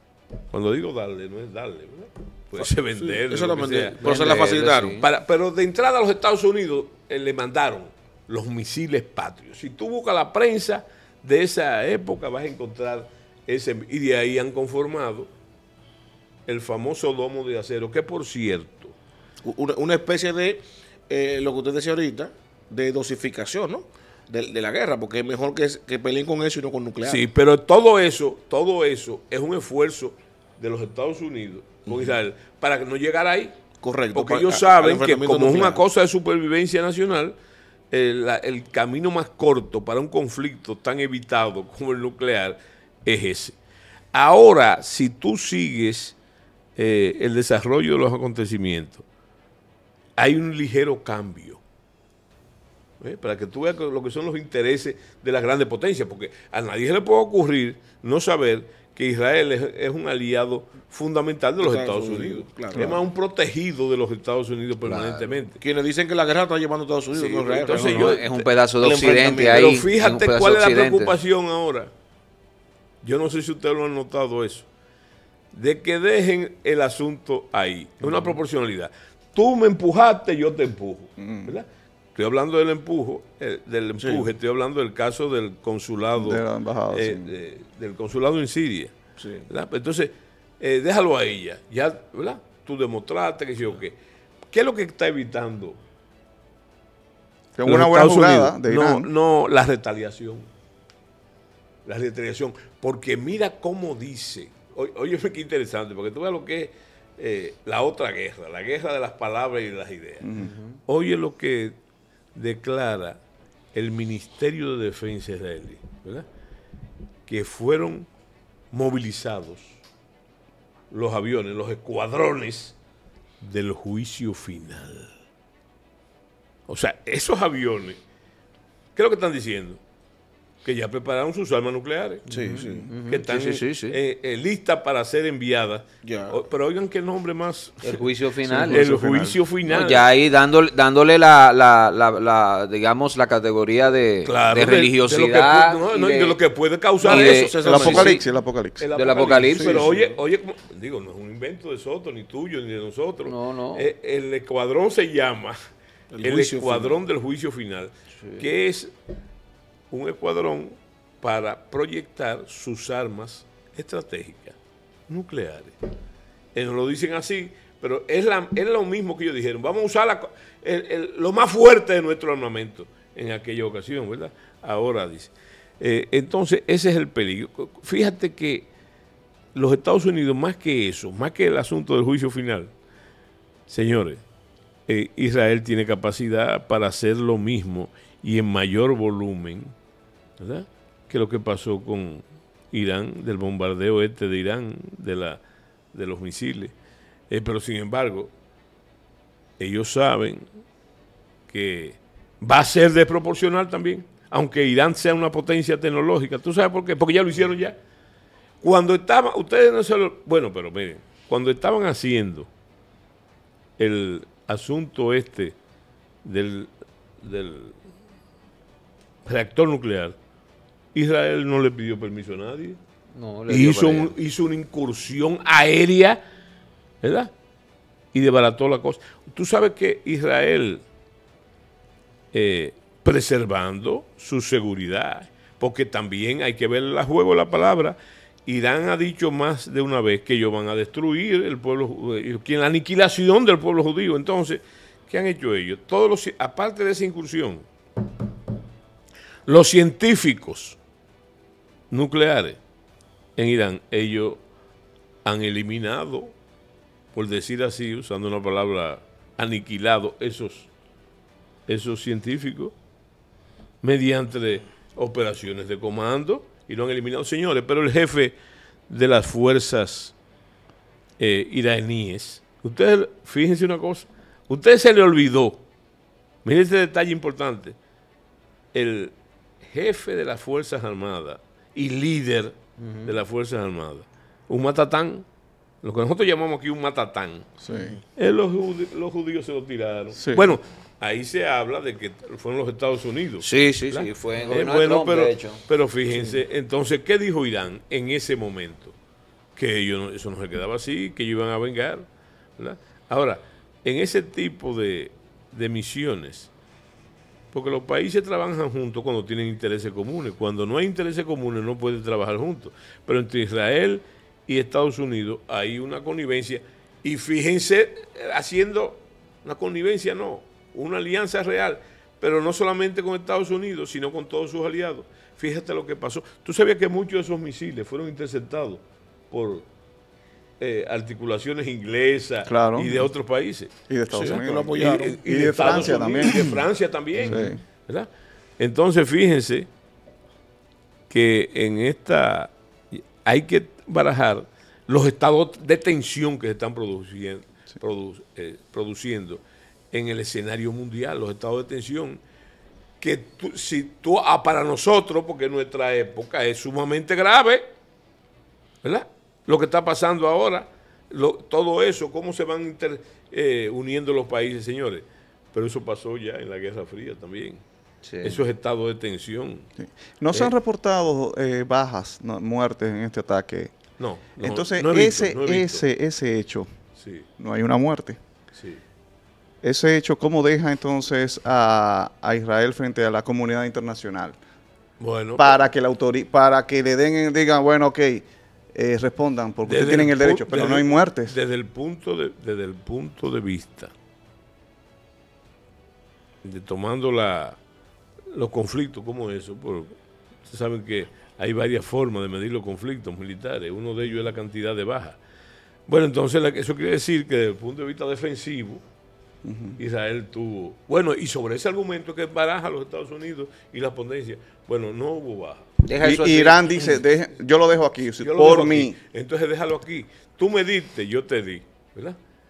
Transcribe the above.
Cuando digo darle, no es darle, ¿verdad? Puede ser vender. eso lo Pero se la facilitaron. pero de entrada a los Estados Unidos eh, le mandaron los misiles patrios. Si tú buscas la prensa de esa época, vas a encontrar ese. Y de ahí han conformado el famoso domo de acero, que por cierto... Una, especie de, eh, lo que usted decía ahorita, de dosificación, ¿no? De, la guerra, porque es mejor que, que peleen con eso y no con nuclear. Sí, pero todo eso, todo eso es un esfuerzo de los Estados Unidos con Israel para que no llegara ahí. Correcto. Porque ellos saben que como es una cosa de supervivencia nacional, el, el, camino más corto para un conflicto tan evitado como el nuclear es ese. Ahora, si tú sigues eh, el desarrollo de los acontecimientos, hay un ligero cambio. ¿eh? Para que tú veas lo que son los intereses de las grandes potencias, porque a nadie le puede ocurrir no saber que Israel es, un aliado fundamental de los Estados, Unidos. Es más un protegido de los Estados Unidos permanentemente. Quienes dicen que la guerra está llevando a Estados Unidos. entonces es un pedazo de Occidente ahí. Pero fíjate cuál es la preocupación ahora. Yo no sé si ustedes lo han notado eso de que dejen el asunto ahí. Es una proporcionalidad. Tú me empujaste, yo te empujo. ¿verdad? Estoy hablando del empujo, eh, del empuje, estoy hablando del caso del consulado, eh, del consulado en Siria. Entonces, eh, déjalo a ella. Ya, ¿verdad? Tú demostraste que sí o qué. ¿Qué es lo que está evitando? Que una buena jugada de No, no, la retaliación. La retaliación. Porque mira cómo dice oye, qué interesante, porque tú ves lo que es eh, la otra guerra, la guerra de las palabras y las ideas. Oye lo que declara el Ministerio de Defensa israelí, ¿verdad? que fueron movilizados los aviones, los escuadrones del juicio final. O sea, esos aviones, ¿qué es lo que están diciendo? Que ya prepararon sus armas nucleares. Sí, sí. Que están eh, eh, listas para ser enviadas. pero oigan qué nombre más. El juicio final. el, juicio final. ya ahí dándole, dándole la, la, la, digamos, la categoría de, de religiosidad. De lo, que, de, lo que puede causar eso. el, apocalipsis, el apocalipsis. El apocalipsis. Pero oye, oye, digo, no es un invento de Soto, ni tuyo, ni de nosotros. No, no. Eh, el escuadrón se llama el, escuadrón del juicio final, que es un escuadrón para proyectar sus armas estratégicas nucleares. Ellos lo dicen así, pero es, la, lo mismo que ellos dijeron. Vamos a usar lo más fuerte de nuestro armamento en aquella ocasión, ¿verdad? Ahora dice. Eh, entonces, ese es el peligro. Fíjate que los Estados Unidos, más que eso, más que el asunto del juicio final, señores, eh, Israel tiene capacidad para hacer lo mismo y en mayor volumen ¿verdad? Que lo que pasó con Irán, del bombardeo este de Irán, de, la, de los misiles. Eh, pero sin embargo, ellos saben que va a ser desproporcional también, aunque Irán sea una potencia tecnológica. ¿Tú sabes por qué? Porque ya lo hicieron ya. Cuando estaban, ustedes no se lo, bueno, pero miren, cuando estaban haciendo el asunto este del, del reactor nuclear, Israel no le pidió permiso a nadie. No, hizo, hizo una incursión aérea, ¿verdad? Y desbarató la cosa. Tú sabes que Israel, eh, preservando su seguridad, porque también hay que ver a juego la palabra, Irán ha dicho más de una vez que ellos van a destruir el pueblo eh, la aniquilación del pueblo judío. Entonces, ¿qué han hecho ellos? Todos los, aparte de esa incursión, los científicos nucleares en Irán, ellos han eliminado, por decir así, usando una palabra, aniquilado esos, esos científicos mediante operaciones de comando y lo han eliminado, señores, pero el jefe de las fuerzas eh, iraníes, ustedes, fíjense una cosa, usted se le olvidó, miren este detalle importante, el jefe de las Fuerzas Armadas y líder de las Fuerzas Armadas, un matatán, lo que nosotros llamamos aquí un matatán, Sí. él, los, judí- los judíos se lo tiraron. Sí. Bueno, ahí se habla de que fueron los Estados Unidos. Sí, sí, ¿verdad? sí, fue en Eh, bueno, Trump, pero, de hecho. pero fíjense, entonces, ¿qué dijo Irán en ese momento? Que ellos no- eso no se quedaba así, que ellos iban a vengar. ¿verdad? Ahora, en ese tipo de, de misiones, porque los países trabajan juntos cuando tienen intereses comunes. Cuando no hay intereses comunes no pueden trabajar juntos. Pero entre Israel y Estados Unidos hay una connivencia. Y fíjense, eh, haciendo una connivencia, no, una alianza real, pero no solamente con Estados Unidos, sino con todos sus aliados. Fíjate lo que pasó. Tú sabías que muchos de esos misiles fueron interceptados por eh, articulaciones inglesas Claro. y de otros países. Y de Estados Sí, Unidos. Y de Francia Unidos, también. Y de Francia también. Sí. ¿verdad? Entonces, fíjense que en esta hay que barajar los estados de tensión que se están produciendo, produ- eh, produciendo en el escenario mundial, los estados de tensión que tú- si tú, ah, para nosotros, porque nuestra época es sumamente grave, ¿verdad? Lo que está pasando ahora, lo- todo eso, cómo se van inter- eh, uniendo los países, señores. Pero eso pasó ya en la Guerra Fría también. Sí. Eso es estado de tensión. Sí. No se han Eh. reportado eh, bajas, no, muertes en este ataque. No. no, Entonces, no visto, ese, ese, ese hecho, Sí, no hay una muerte. sí. Ese hecho, ¿cómo deja entonces a, a Israel frente a la comunidad internacional? Bueno, Para que la autori para que le den, digan, bueno, ok, eh, respondan, porque ustedes tienen el derecho, pero desde- no hay muertes. Desde el punto de, desde el punto de vista de tomando la, los conflictos como eso, por, ustedes saben que hay varias formas de medir los conflictos militares, uno de ellos es la cantidad de bajas. Bueno, entonces la- eso quiere decir que desde el punto de vista defensivo, Israel tuvo, bueno, y sobre ese argumento que baraja los Estados Unidos y las potencias, bueno, no hubo baja. Deja eso Y, así. Irán dice, deje- yo lo dejo aquí, Yo por dejo mí. aquí. Entonces déjalo aquí. Tú me diste, yo te di, ¿verdad?